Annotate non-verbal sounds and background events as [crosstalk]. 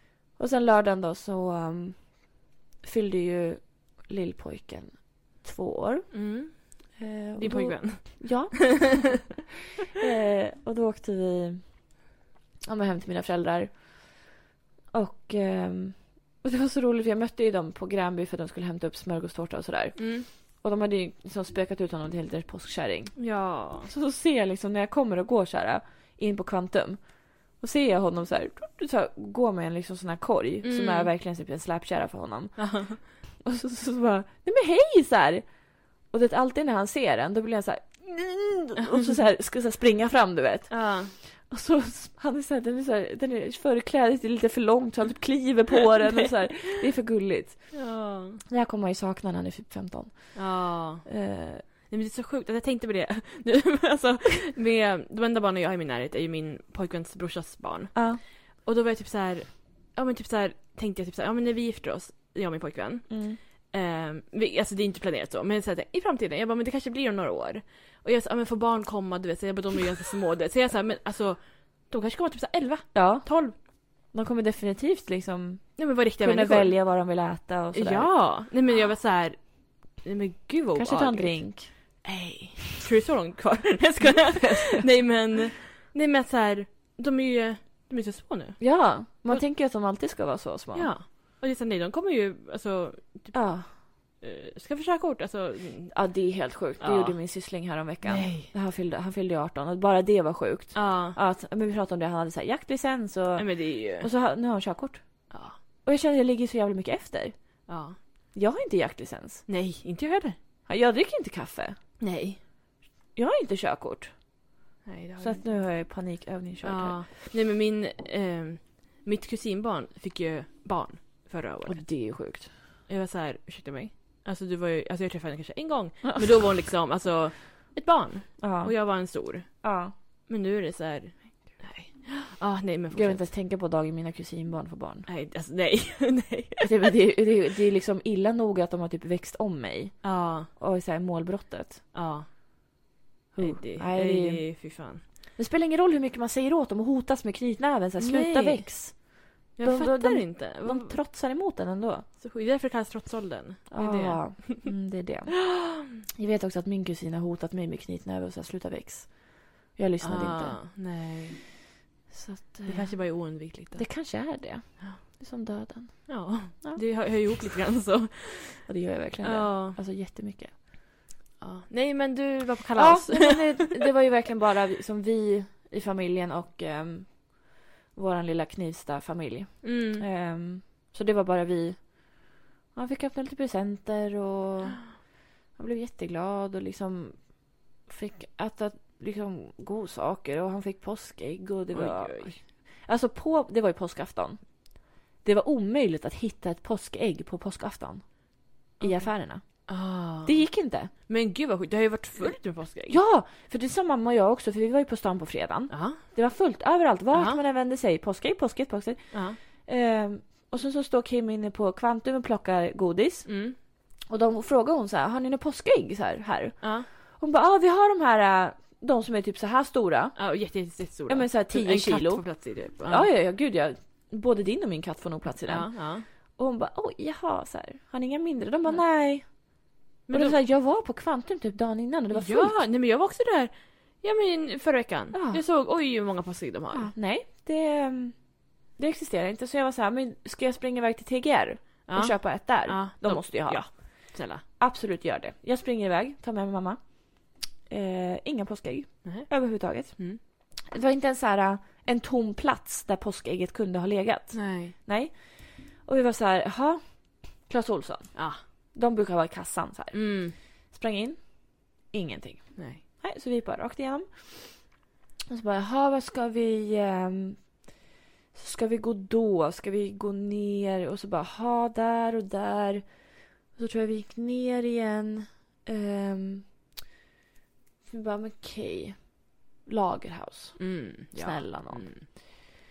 Och sen lördagen då så um, fyllde ju lillpojken två år. Mm. Eh, och Din då- pojkvän. Ja. eh, och då åkte vi ja, men hem till mina föräldrar. Och, ehm, och det var så roligt för jag mötte ju dem på Gränby för att de skulle hämta upp smörgåstårta och sådär. Mm. Och de hade ju liksom spökat ut honom till en liten påskkärring. Ja. Så, så ser jag liksom när jag kommer och går så här in på Kvantum. Och ser jag honom så här, så här gå med en liksom sån här korg som Mm. är verkligen typ en släpkärra för honom. [laughs] Och så, så, så bara, nej men hej så här. Och det är alltid när han ser en då blir han så här, Och så, så här, ska så här springa fram du vet. [laughs] Ja. Och så, han är så här, den är så här, den är, förklädet är lite för långt så han typ kliver på den och så här. Det är för gulligt. Ja. Det här kommer man ju sakna när han är typ 15. ja. Eh, Nej, men det är så sjukt att jag tänkte på det. [laughs] Nu, alltså, med, de enda barnen jag har i min närhet är ju min pojkväns brorsas barn. ja. Och då var jag typ så här, ja men typ så här, tänkte jag typ så här, ja men när vi gifter oss, jag och min pojkvän. Mm. Eh, vi, alltså det är inte planerat så, men så här, i framtiden. Jag bara, men det kanske blir om några år. Och jag sa, ja men får barn komma, du vet, så jag bara, de är ju ganska små. du vet. Så jag sa, men alltså, de kanske kommer typ så här 11, ja, 12. de kommer definitivt liksom Nej men vad riktiga kunna människor. välja vad de vill äta och sådär. Ja! Nej men jag var så här, nej men gud vad Kanske ta en obehagligt. drink. Nej. Tror du det är så långt kvar? [laughs] Nej, [laughs] jag skojar. Nej men, nej men att så här, de är ju, de är så små nu. Ja, man Och- tänker ju att de alltid ska vara så små. Ja. Och det är så, nej de kommer ju, alltså, Ja, eh, ska få körkort, alltså. ja det är helt sjukt. Det Ja. gjorde min syssling häromveckan. Nej. Han fyllde, han fyllde ju 18 och bara det var sjukt. Ja. Att, men vi pratade om det, han hade så här, jaktlicens och, Nej men det är ju, och så har- nu har han körkort. ja. Och jag känner att jag ligger så jävla mycket efter. ja. Jag har inte jaktlicens. Nej, inte jag heller. Jag dricker inte kaffe. Nej. Jag har inte körkort. Nej det har Så jag att inte. nu har jag panikövning kört här. Ja. Nej men min, eh, mitt kusinbarn fick ju barn förra Och året. det är ju sjukt. Jag var så här, ursäkta mig. Alltså du var ju, alltså jag träffade henne kanske en gång. Men då var hon liksom, alltså, ett barn. Ja. Och jag var en stor. ja. Men nu är det så här. Nej. Ah, nej men Gud, jag vill inte fortsätt. ens tänka på dagen mina kusinbarn får barn. [laughs] Nej, alltså nej. nej. Det, är- det, är- det, är- det är liksom illa nog att de har typ växt om mig. Ja, Och så här målbrottet. ja. Nej, Uh. det, Nej, nej, det- fy fan. Det spelar ingen roll hur mycket man säger åt dem och hotas med knytnäven. Så här, sluta Nej. väx. Jag De- de- fattar de- inte. De Vad- trotsar emot den ändå. så sjukt. Det är därför det kallas trotsåldern. Det är det. Ja, mm, det är det. [gasps] Jag vet också att min kusin har hotat mig med knytnäve och så här, sluta väx. Jag lyssnade inte. Ah, Nej. Så att, eh, Det kanske bara är oundvikligt. då. det kanske är det. Ja. Det är som döden. Ja, Ja. det hör hör ihop lite grann så. Och det gör jag verkligen. det. Ja. Alltså jättemycket. ja. Nej men du var på kalas. Ja, nej, men det, det var ju verkligen bara vi- som vi i familjen och um, vår lilla Knivsta-familj. Mm. Ehm, så det var bara vi. Man fick öppna lite presenter [gasps] och han blev jätteglad och liksom fick äta liksom godsaker och han fick påskägg och det var... Oj, oj. Alltså på, det var ju påskafton. Det var omöjligt att hitta ett påskägg på påskafton. I Okej. affärerna. Ah. Det gick inte. Men gud vad sjukt. Det har ju varit fullt med påskägg. Ja! För det sa mamma och jag också för vi var ju på stan på fredagen. Ja. Det var fullt överallt. Vart Aha. man än vände sig. Påskägg, påskägg, påskägg. Ja. Ehm, och sen så står Kim inne på Kvantum och plockar godis. Mm. Och de frågar hon så här, har ni några påskägg så här, här? Ja. Hon bara, ja ah, vi har de här, äh, de som är typ så här stora. Ja, och jätte, jätte, jättestora. Typ Ja men så här 10 En katt kilo. får plats i typ. Ja, ja, ja, gud ja. Både din och min katt får nog plats i den. ja, ja. Och hon bara, oj, jaha, så här, har ni inga mindre? De bara, nej. Mm. Men och då- då, så här, jag var på Kvantum typ dagen innan och det var fullt. Ja, nej men jag var också där. Ja men förra veckan. Ja. Jag såg, oj hur många påskägg de har. Ja, nej, det, ehm, det existerar inte. Så jag var så här, men ska jag springa iväg till TGR och Ja. köpa ett där? Ja, De måste ju ha. Ja, snälla. Absolut gör det. Jag springer iväg, tar med mig mamma. Eh, inga påskägg Nej. överhuvudtaget. Mm. Det var inte ens så här, eh, en tom plats där påskägget kunde ha legat. Nej. Nej. Och vi var så här, jaha. Clas Ohlson. Ja. De brukar vara i kassan så här. Mm. Sprang in. Ingenting. Nej. Nej, så vi bara rakt igenom. Och så bara, jaha, vad ska vi... ehm, ska vi gå då? Ska vi gå ner? Och så bara, ha där och där. Och så tror jag vi gick ner igen. Um, vi bara, men okej. Lagerhaus. Mm. Ja. Snälla nån. Mm.